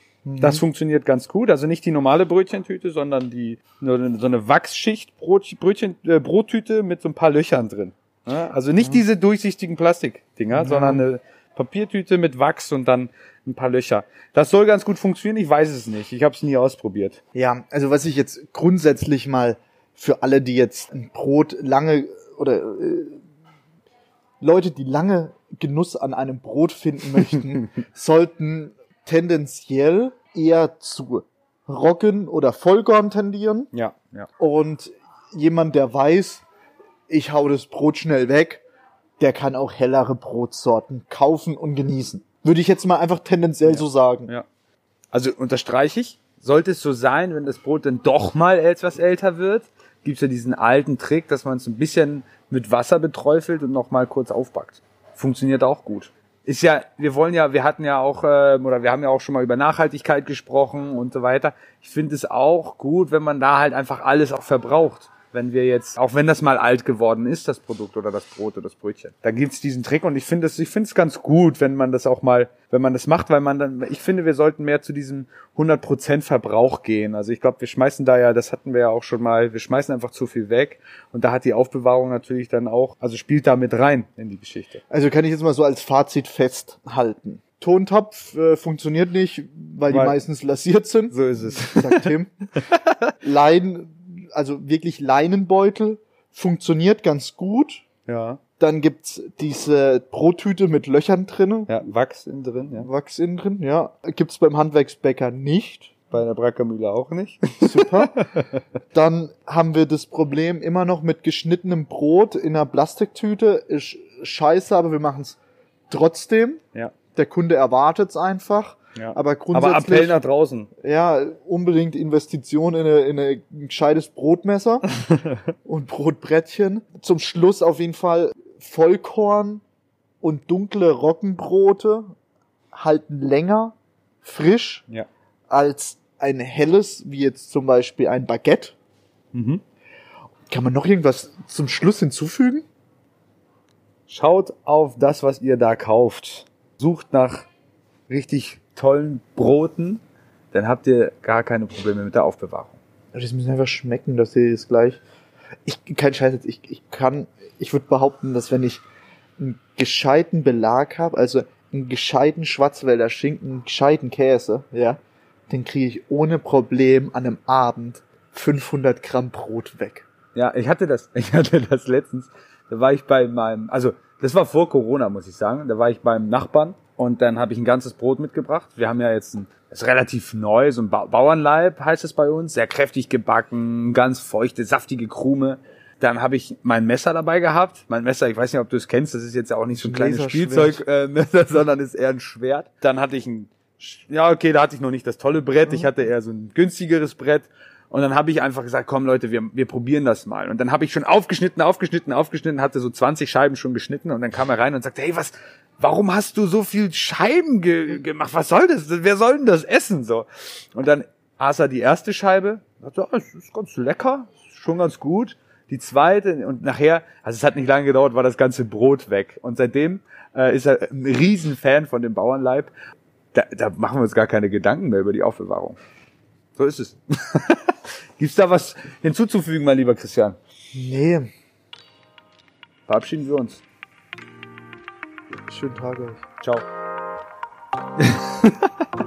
Das funktioniert ganz gut. Also nicht die normale Brötchentüte, sondern die so eine Wachsschicht Brot, Brötchen, äh, Brottüte mit so ein paar Löchern drin. Also nicht diese durchsichtigen Plastikdinger, sondern eine Papiertüte mit Wachs und dann ein paar Löcher. Das soll ganz gut funktionieren. Ich weiß es nicht. Ich habe es nie ausprobiert. Ja, also was ich jetzt grundsätzlich mal für alle, die jetzt ein Brot lange oder äh, Leute, die lange Genuss an einem Brot finden möchten, sollten tendenziell eher zu Roggen oder Vollkorn tendieren Ja, ja. und jemand, der weiß, ich hau das Brot schnell weg, der kann auch hellere Brotsorten kaufen und genießen. Würde ich jetzt mal einfach tendenziell so sagen. Ja. Also unterstreiche ich, sollte es so sein, wenn das Brot dann doch mal etwas älter wird, gibt's ja diesen alten Trick, dass man es ein bisschen mit Wasser beträufelt und noch mal kurz aufbackt. Funktioniert auch gut. Ist ja, wir wollen ja, wir hatten ja auch, ähm, oder wir haben ja auch schon mal über Nachhaltigkeit gesprochen und so weiter. Ich finde es auch gut, wenn man da halt einfach alles auch verbraucht. Wenn wir jetzt, auch wenn das mal alt geworden ist, das Produkt oder das Brot oder das Brötchen. Da gibt's diesen Trick und ich finde es, ich finde es ganz gut, wenn man das auch mal, wenn man das macht, weil man dann, ich finde, wir sollten mehr zu diesem 100% Verbrauch gehen. Also ich glaube, wir schmeißen da ja, das hatten wir ja auch schon mal, wir schmeißen einfach zu viel weg und da hat die Aufbewahrung natürlich dann auch, also spielt da mit rein in die Geschichte. Also kann ich jetzt mal so als Fazit festhalten. Tontopf äh, funktioniert nicht, weil, die Weil- meistens lasiert sind, So ist es. sagt Tim. Leinen, also wirklich Leinenbeutel funktioniert ganz gut. Ja. Dann gibt's diese Brottüte mit Löchern drinnen, Ja, Wachs innen drin, ja. Wachs innen drin, ja. Gibt's beim Handwerksbäcker nicht. Bei der Brackermühle auch nicht. Super. Dann haben wir das Problem immer noch mit geschnittenem Brot in einer Plastiktüte. Ist scheiße, aber wir machen es trotzdem. Ja. Der Kunde erwartet es einfach. Ja. Aber Aber grundsätzlich, Appell nach draußen. ja, unbedingt Investition in, eine, in eine, ein gescheites Brotmesser und Brotbrettchen. Zum Schluss auf jeden Fall Vollkorn und dunkle Roggenbrote halten länger frisch Ja. als ein helles, wie jetzt zum Beispiel ein Baguette. Mhm. Kann man noch irgendwas zum Schluss hinzufügen? Schaut auf das, was ihr da kauft. Sucht nach richtig tollen Broten, dann habt ihr gar keine Probleme mit der Aufbewahrung. Das müssen einfach schmecken, dass sie es gleich. Ich, kein Scheiß jetzt, ich, ich kann, ich würde behaupten, dass wenn ich einen gescheiten Belag habe, also einen gescheiten Schwarzwälder Schinken, einen gescheiten Käse, ja, den kriege ich ohne Problem an einem Abend 500 Gramm Brot weg. Ja, ich hatte das, ich hatte das letztens. Da war ich bei meinem, also das war vor Corona, muss ich sagen. Da war ich beim Nachbarn und dann habe ich ein ganzes Brot mitgebracht. Wir haben ja jetzt ein, das ist relativ neu, so ein ba Bauernleib heißt es bei uns, sehr kräftig gebacken, ganz feuchte, saftige Krume. Dann habe ich mein Messer dabei gehabt. Mein Messer, ich weiß nicht, ob du es kennst, das ist jetzt ja auch nicht so ein kleines Laserschwert. Spielzeug äh, Messer, sondern ist eher ein Schwert. Dann hatte ich ein, ja okay, da hatte ich noch nicht das tolle Brett, ich hatte eher so ein günstigeres Brett. Und dann habe ich einfach gesagt, komm Leute, wir, wir probieren das mal. Und dann habe ich schon aufgeschnitten, aufgeschnitten, aufgeschnitten, hatte so 20 Scheiben schon geschnitten und dann kam er rein und sagte, hey, was, warum hast du so viel Scheiben ge gemacht? Was soll das? Wer soll denn das essen? So. Und dann aß er die erste Scheibe, sagte, ah, es ist ganz lecker, ist schon ganz gut. Die zweite und nachher, also es hat nicht lange gedauert, war das ganze Brot weg. Und seitdem äh, ist er ein Riesenfan von dem Bauernleib. Da, da machen wir uns gar keine Gedanken mehr über die Aufbewahrung. So ist es. Gibt's da was hinzuzufügen, mein lieber Christian? Nee, Verabschieden wir uns. Schönen Tag euch. Ciao.